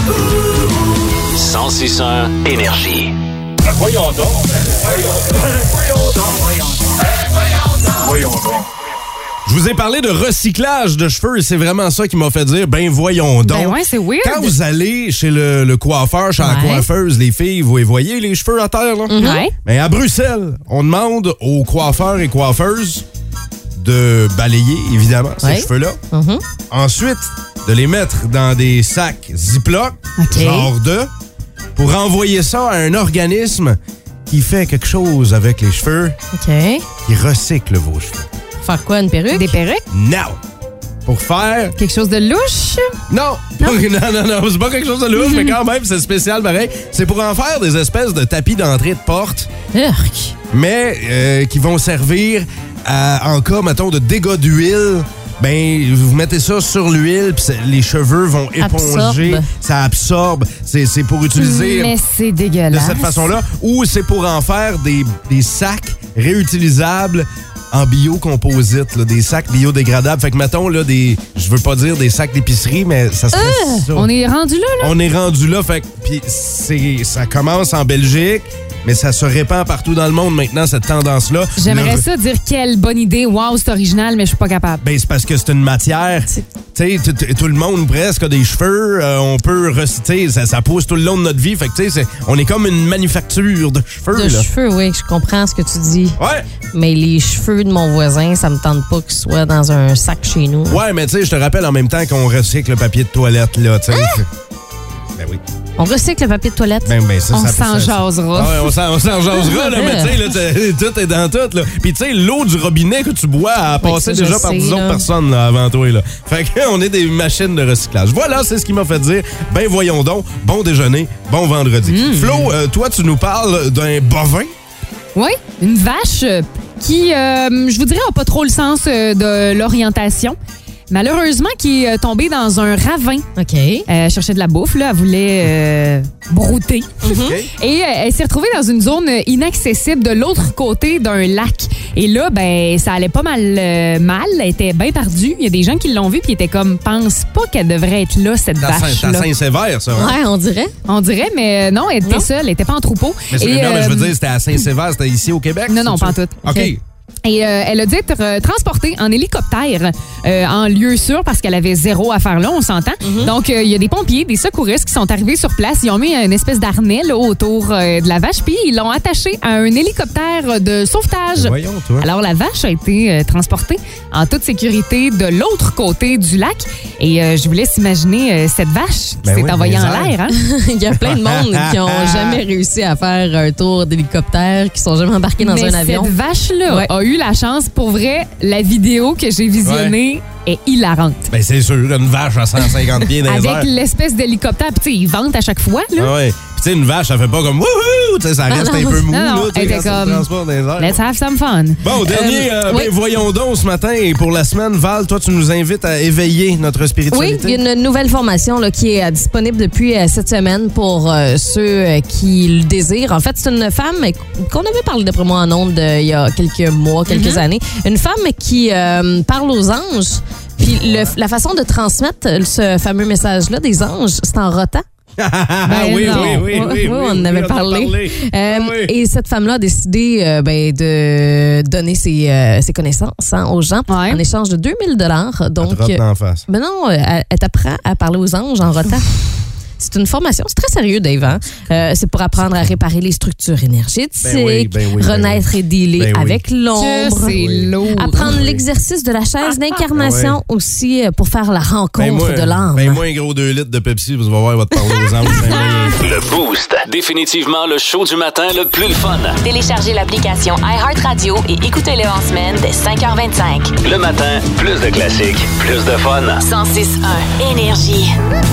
106 énergie. Voyons donc. Voyons donc. Je vous ai parlé de recyclage de cheveux et c'est vraiment ça qui m'a fait dire ben voyons donc. Ben ouais, c'est weird. Quand vous allez chez le, le coiffeur, chez la Ouais. coiffeuse, les filles, vous les voyez les cheveux à terre là. Mhm. Ouais. Mais à Bruxelles, on demande aux coiffeurs et coiffeuses de balayer évidemment ces Ouais. cheveux-là. Mhm. Ensuite, de les mettre dans des sacs Ziploc, Ok. genre de, pour envoyer ça à un organisme qui fait quelque chose avec les cheveux, OK. qui recycle vos cheveux. Faire quoi, une perruque? Des perruques? Now! Pour faire Quelque chose de louche? Non, non, non, non, non, c'est pas quelque chose de lourd, mais quand même, c'est spécial pareil. C'est pour en faire des espèces de tapis d'entrée de porte, Urk. mais euh, qui vont servir à, en cas, mettons, de dégâts d'huile. Ben, vous mettez ça sur l'huile, puis c'est- les cheveux vont éponger, Absorbe. ça absorbe. C'est c'est pour utiliser Mais c'est de dégueulasse. cette façon-là, ou c'est pour en faire des, des sacs réutilisables en biocomposite, là, des sacs biodégradables. Fait que mettons, là, des, je veux pas dire des sacs d'épicerie, mais ça serait ça. Ah! Euh, On est rendu là, là? On est rendu là, fait que puis c'est- ça commence en Belgique, mais ça se répand partout dans le monde maintenant, cette tendance-là. J'aimerais Le- ça dire quelle bonne idée. Wow, c'est original, mais je suis pas capable. Ben, c'est parce que c'est une matière. Tu sais, tout- tout tout le monde presque a des cheveux. euh, on peut reciter, ça, ça pousse tout le long de notre vie. Fait que, tu sais, c'est- on est comme une manufacture de cheveux, De là. cheveux, oui, je comprends ce que tu dis. Ouais! Mais les cheveux de mon voisin, ça me tente pas qu'ils soient dans un sac chez nous. Ouais, mais tu sais, je te rappelle en même temps qu'on recycle le papier de toilette, là, tu sais. Hein? Ben oui. On recycle le papier de toilette. Ben, ben, ça, On ça- s'en ça- ça- jasera. Ah ouais, on s'en on s'en jasera, là, mais tu sais, là, t'sais, tout est dans tout, là. Puis tu sais, l'eau du robinet que tu bois a Oui, passé ça, je déjà par sais, 10 autres là. personnes là, avant toi, là. Fait que, on est des machines de recyclage. Voilà, c'est ce qui m'a fait dire, ben voyons donc, bon déjeuner, bon vendredi. Mmh. Flo, euh, toi, tu nous parles d'un bovin. Oui, une vache euh, qui, euh, je vous dirais, n'a pas trop le sens euh, de l'orientation. Malheureusement, qui est euh, tombée dans un ravin. OK. Euh, elle cherchait de la bouffe, là. Elle voulait euh, brouter. OK? Et euh, elle s'est retrouvée dans une zone inaccessible de l'autre côté d'un lac. Et là, ben, ça allait pas mal euh, mal. Elle était bien perdue. Il y a des gens qui l'ont vue puis ils étaient comme, pense pas qu'elle devrait être là, cette T'as Saint- vache-là. t'as Saint-Sévère, ça. hein? Ouais, on dirait. On dirait, mais euh, non, elle était Non. seule. Elle était pas en troupeau. Mais c'est- Et, non, mais je veux euh, dire, c'était à Saint-Sévère, c'était ici au Québec. Non, non, c'est pas en ça? tout. OK. Et euh, elle a dû être euh, transportée en hélicoptère euh, en lieu sûr parce qu'elle avait zéro à faire là, on s'entend. Mhm. Donc, euh, il y a des pompiers, des secouristes qui sont arrivés sur place. Ils ont mis une espèce d'harnais là, autour euh, de la vache, puis ils l'ont attachée à un hélicoptère de sauvetage. Ben, Voyons, toi. Alors, la vache a été euh, transportée en toute sécurité de l'autre côté du lac. Et euh, je vous laisse imaginer euh, cette vache qui Ben s'est oui, envoyée les en airs. l'air. hein. Il y a plein de monde qui ont jamais réussi à faire un tour d'hélicoptère, qui sont jamais embarqués dans Mais un avion. Cette vache-là Ouais. a eu la chance. Pour vrai, la vidéo que j'ai visionnée est hilarante. Ben, c'est sûr, une vache à 150 pieds dans les airs. Avec l'espèce d'hélicoptère, puis tu sais, ils vantent à chaque fois, là. Ah ouais. Puis tu sais, une vache, ça fait pas comme wouhou! Tu sais, ça reste un peu mou, non, là, non, tu sais, elle quand était ça se comme- transporte dans les airs. Let's have some fun. Bon, dernier, euh, oui. ben, voyons donc ce matin et pour la semaine, Val, toi, tu nous invites à éveiller notre Oui, il spiritualité. y a une nouvelle formation là, qui est euh, disponible depuis euh, cette semaine pour euh, ceux euh, qui le désirent. En fait, c'est une femme qu'on avait parlé d'après moi en ondes euh, il y a quelques mois, quelques années. Une femme qui euh, parle aux anges. Puis le- la façon de transmettre ce fameux message-là des anges, c'est en rotant. Ah, Ben non. on en avait en a parlé. Euh, Ah Oui. Et cette femme-là a décidé euh, ben, de donner ses, euh, ses connaissances hein, aux gens Ouais. en échange de 2000 dollars. On Donc, te rote euh, d'en face. mais non, euh, elle, elle t'apprend à parler aux anges en rotant. C'est une formation, c'est très sérieux, Dave. hein? Euh, c'est pour apprendre à réparer les structures énergétiques, Ben oui, ben oui, ben renaître et dealer Ben oui. avec Que l'ombre, c'est Ah, Oui. lourd. apprendre Oui. l'exercice de la chaise d'incarnation aussi euh, pour faire la rencontre Ah Ben, moi, de l'âme. ben, moi, un gros 2 litres de Pepsi, vous allez voir, il va te parler aux anges. Ben, moi, Le Boost. Définitivement le show du matin le plus le fun. Téléchargez l'application iHeartRadio et écoutez-le en semaine dès 5h25. Le matin, plus de classiques, plus de fun. 106.1 Énergie.